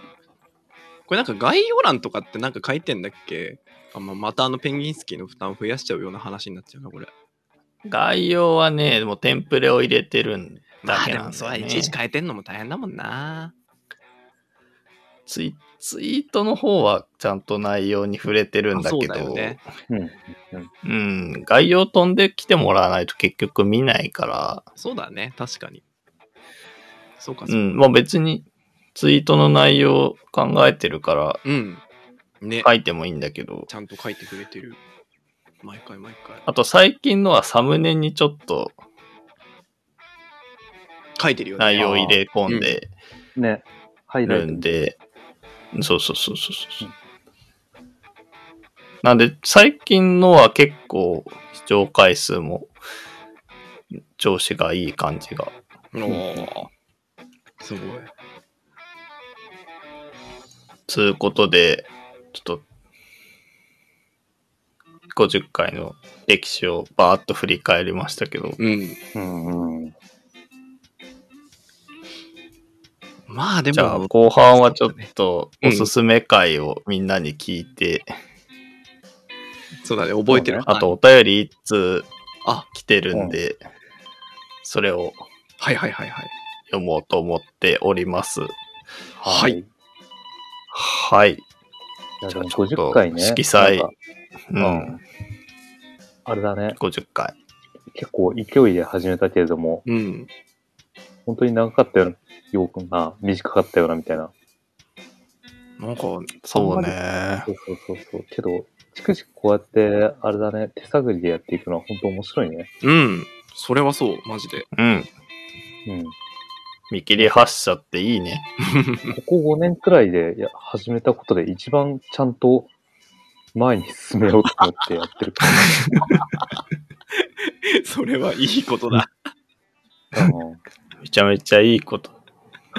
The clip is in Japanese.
れなんか概要欄とかってなんか書いてんだっけあまあまたあのペンギンスキーの負担を増やしちゃうような話になっちゃうな、これ。概要はね、もうテンプレを入れてるんまだあけでなんもそだれよいねちいち。変えてんのも大変だもんな。ツイツイートの方はちゃんと内容に触れてるんだけあそうだよど、ねうん。うん、概要飛んできてもらわないと結局見ないから、そうだね、確かに。そうか、そううん、か。まあ別にツイートの内容考えてるからうん。ね、書いてもいいんだけど、ちゃんと書いてくれてる。毎回毎回。あと最近のはサムネにちょっと書いてるよね。内容入れ込んでね。ハイラるイトん。で、そうそうそうそうそう。なんで最近のは結構視聴回数も調子がいい感じが。おーすごい。つうことで、ちょっと50回の歴史をバーッと振り返りましたけど、うん。うんうん。まあでも、じゃあ後半はちょっとおすすめ回をみんなに聞いて、そうだね、覚えてる。あとお便り一通あ、来てるんで、それをはいはいはいはい。読もうと思っております。はいいはい。やじゃであもちょっと50回ね。色彩なんかう。うんん。あれだね。 50回。結構勢いで始めたけれども、うん。本当に長かったような、ような、短かったようなみたいな。なんか、そうねそ。うそうそうそう。けど、チクチクこうやって、あれだね、手探りでやっていくのは本当面白いね。うん。それはそう、マジで。うん。うん。見切り発車っていいね。ここ5年くらいでや始めたことで一番ちゃんと前に進めようと思ってやってるか それはいいことだ。ら、あの、めちゃめちゃいい こと。